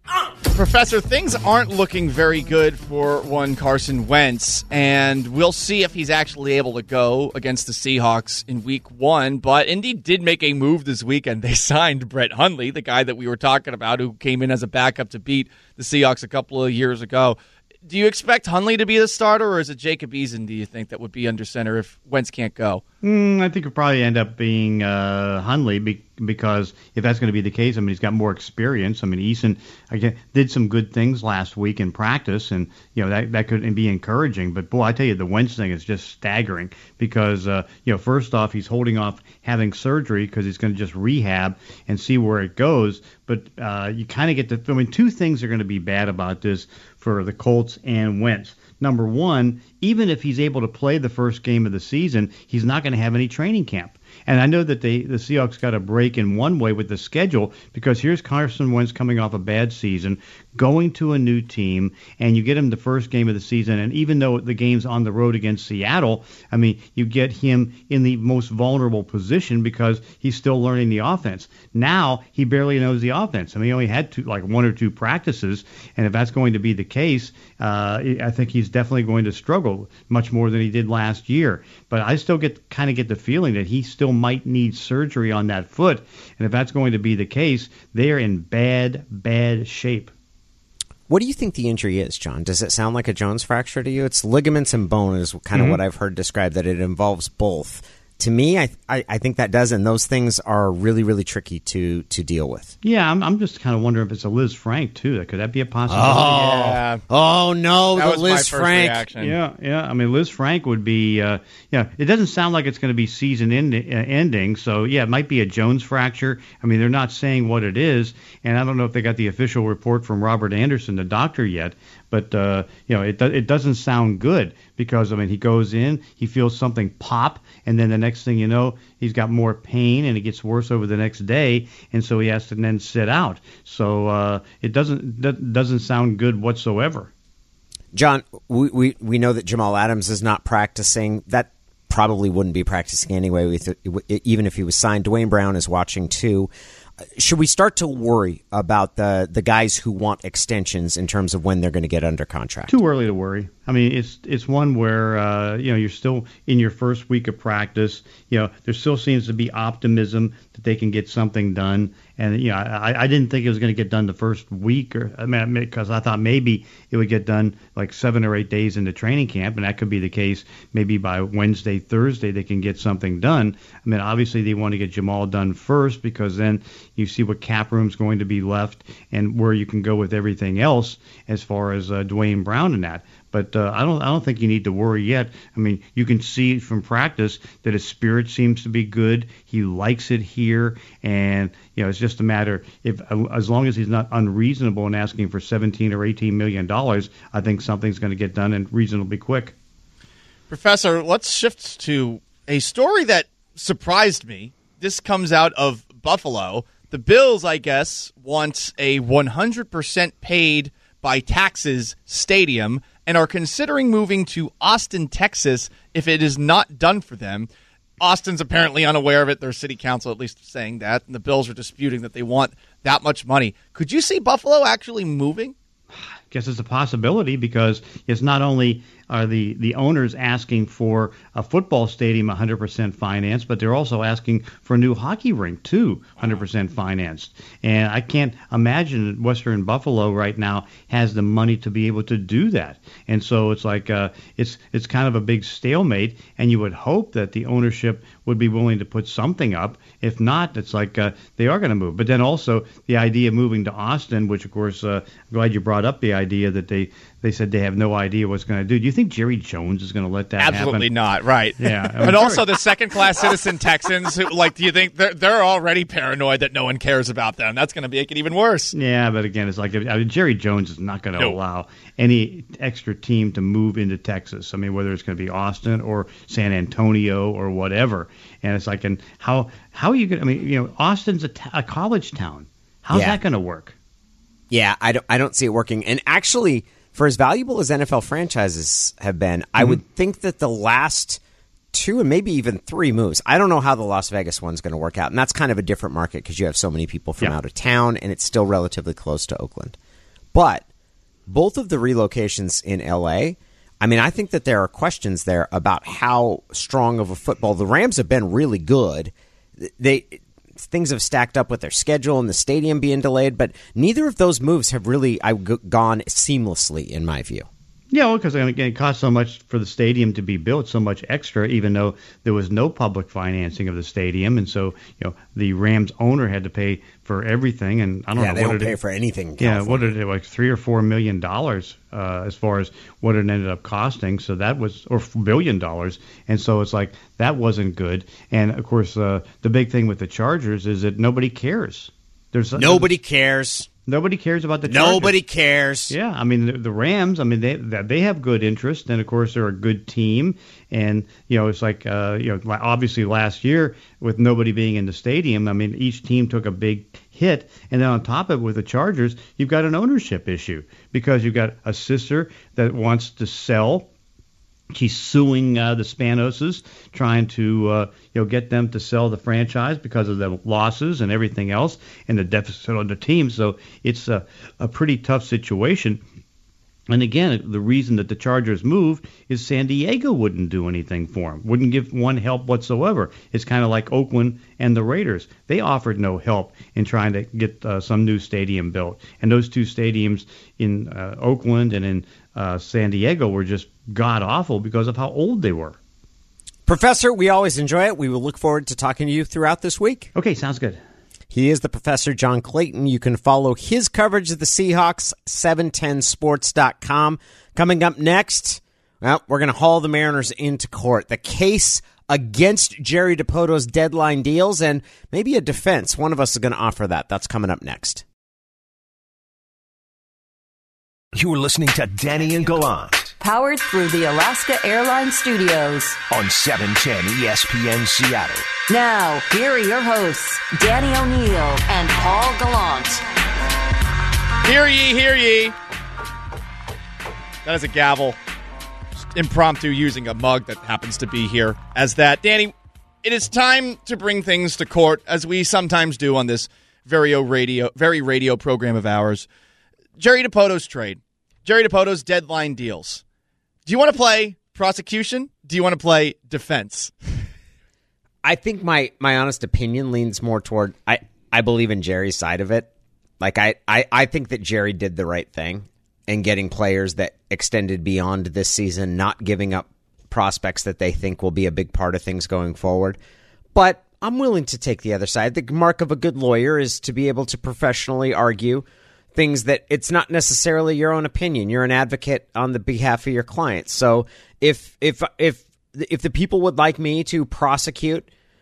Professor, things aren't looking very good for one Carson Wentz, and we'll see if he's actually able to go against the Seahawks in week one. But Indy did make a move this weekend. They signed Brett Hundley, the guy that we were talking about, who came in as a backup to beat the Seahawks a couple of years ago. Do you expect Hundley to be the starter, or is it Jacob Eason, do you think, that would be under center if Wentz can't go? Mm, I think it'll probably end up being uh, Hundley be- because if that's going to be the case, I mean, he's got more experience. I mean, Eason again, did some good things last week in practice, and you know that that could be encouraging. But boy, I tell you, the Wentz thing is just staggering because uh, you know, first off, he's holding off having surgery because he's going to just rehab and see where it goes. But uh, you kind of get the. I mean, two things are going to be bad about this for the Colts and Wentz. Number one, even if he's able to play the first game of the season, he's not going to have any training camp. And I know that they, the Seahawks got a break in one way with the schedule because here's Carson Wentz coming off a bad season, going to a new team, and you get him the first game of the season. And even though the game's on the road against Seattle, I mean, you get him in the most vulnerable position because he's still learning the offense. Now he barely knows the offense. I mean, he only had two, like one or two practices, and if that's going to be the case, uh, I think he's definitely going to struggle much more than he did last year. But I still get kind of get the feeling that he still might need surgery on that foot, and if that's going to be the case, they are in bad, bad shape. What do you think the injury is, John? Does it sound like a Jones fracture to you? It's ligaments and bone is kind of mm-hmm. what I've heard described that it involves both. To me, I, I I think that does, and those things are really really tricky to to deal with. Yeah, I'm, I'm just kind of wondering if it's a Lisfranc too. Could that be a possibility? Yeah. Oh no, That the was my Liz first Frank. reaction. Yeah, yeah. I mean, Lisfranc would be. Uh, yeah, it doesn't sound like it's going to be season end, uh, ending. So yeah, it might be a Jones fracture. I mean, they're not saying what it is, and I don't know if they got the official report from Robert Anderson, the doctor, yet. But uh, you know, it it doesn't sound good because I mean, he goes in, he feels something pop, and then the next thing you know, he's got more pain, and it gets worse over the next day, and so he has to then sit out. So uh, it doesn't that doesn't sound good whatsoever. John, we, we we know that Jamal Adams is not practicing. That probably wouldn't be practicing anyway, with, even if he was signed. Duane Brown is watching too. Should we start to worry about the the guys who want extensions in terms of when they're going to get under contract? Too early to worry. I mean, it's it's one where uh, you know you're still in your first week of practice. You know, there still seems to be optimism that they can get something done. And you know, I, I didn't think it was going to get done the first week, or I mean, because I thought maybe it would get done like seven or eight days into training camp, and that could be the case. Maybe by Wednesday, Thursday, they can get something done. I mean, obviously they want to get Jamal done first because then you see what cap room's going to be left and where you can go with everything else as far as uh, Duane Brown and that. But uh, I don't I don't think you need to worry yet. I mean, you can see from practice that his spirit seems to be good. He likes it here, and you know it's just a matter if as long as he's not unreasonable in asking for 17 or 18 million dollars, I think something's going to get done and reasonably quick. Professor, let's shift to a story that surprised me. This comes out of Buffalo. The Bills, I guess, want a 100% paid by taxes stadium and are considering moving to Austin, Texas if it is not done for them. Austin's apparently unaware of it. Their city council at least saying that, and the Bills are disputing that they want that much money. Could you see Buffalo actually moving? I guess it's a possibility because it's not only are the the owners asking for a football stadium 100% financed, but they're also asking for a new hockey rink too, 100% financed. And I can't imagine that Western Buffalo right now has the money to be able to do that. And so it's like uh, it's it's kind of a big stalemate. And you would hope that the ownership would be willing to put something up. If not, it's like uh, they are going to move. But then also the idea of moving to Austin, which of course, uh, I'm glad you brought up the idea that they they said they have no idea what's going to do. Do you think Jerry Jones is going to let that happen? Absolutely happen? not. Right. Yeah. I mean, but also the second class citizen Texans, who, like, do you think they're, they're already paranoid that no one cares about them? That's going to make it even worse. Yeah, but again, it's like I mean, Jerry Jones is not going to No. allow any extra team to move into Texas. I mean, whether it's going to be Austin or San Antonio or whatever. And it's like, and how how are you going? to I mean, you know, Austin's a, t- a college town. How's Yeah. that going to work? Yeah, I don't, I don't see it working. And actually, for as valuable as NFL franchises have been, I mm-hmm. would think that the last two and maybe even three moves. I don't know how the Las Vegas one's going to work out, and that's kind of a different market because you have so many people from Yeah. out of town, and it's still relatively close to Oakland. But both of the relocations in LA, I mean, I think that there are questions there about how strong of a football the Rams have been really good. They things have stacked up with their schedule and the stadium being delayed, but neither of those moves have really I, g- gone seamlessly in my view. Yeah, well, because again, it cost so much for the stadium to be built, so much extra, even though there was no public financing of the stadium, and so you know the Rams owner had to pay for everything, and I don't yeah, know they what don't did pay it, for anything. in Yeah, what did it like three or four million dollars uh, as far as what it ended up costing? So that was or billion dollars, and so it's like that wasn't good. And of course, uh, the big thing with the Chargers is that nobody cares. There's Nobody cares. Nobody cares about the Chargers. Nobody cares. Yeah, I mean the, the Rams. I mean they they have good interest, and of course they're a good team. And you know it's like uh, you know like, obviously last year with nobody being in the stadium. I mean each team took a big hit, and then on top of it with the Chargers, you've got an ownership issue because you've got a sister that wants to sell. She's suing uh, the Spanoses, trying to uh, you know get them to sell the franchise because of the losses and everything else, and the deficit on the team. So it's a, a pretty tough situation. And again, the reason that the Chargers moved is San Diego wouldn't do anything for them, wouldn't give one help whatsoever. It's kind of like Oakland and the Raiders. They offered no help in trying to get uh, some new stadium built. And those two stadiums in uh, Oakland and in uh, San Diego were just god awful because of how old they were. Professor, we always enjoy it. We will look forward to talking to you throughout this week. Okay, sounds good. He is the professor, John Clayton. You can follow his coverage of the Seahawks, 710sports.com. Coming up next, well, we're going to haul the Mariners into court. The case against Jerry Dipoto's deadline deals and maybe a defense. One of us is going to offer that. That's coming up next. You're listening to Danny and Gallant Powered through the Alaska Airlines Studios. on 710 ESPN Seattle. Now, here are your hosts, Danny O'Neill and Paul Gallant. Hear ye, hear ye. That is a gavel. Just impromptu using a mug that happens to be here as that. Danny, it is time to bring things to court, as we sometimes do on this very radio, very radio program of ours. Jerry Dipoto's trade. Jerry Dipoto's deadline deals. Do you want to play prosecution? Do you want to play defense? I think my my honest opinion leans more toward I I believe in Jerry's side of it. Like I I, I think that Jerry did the right thing in getting players that extended beyond this season, not giving up prospects that they think will be a big part of things going forward. But I'm willing to take the other side. The mark of a good lawyer is to be able to professionally argue things that it's not necessarily your own opinion. You're an advocate on the behalf of your clients. So if if if if the people would like me to prosecute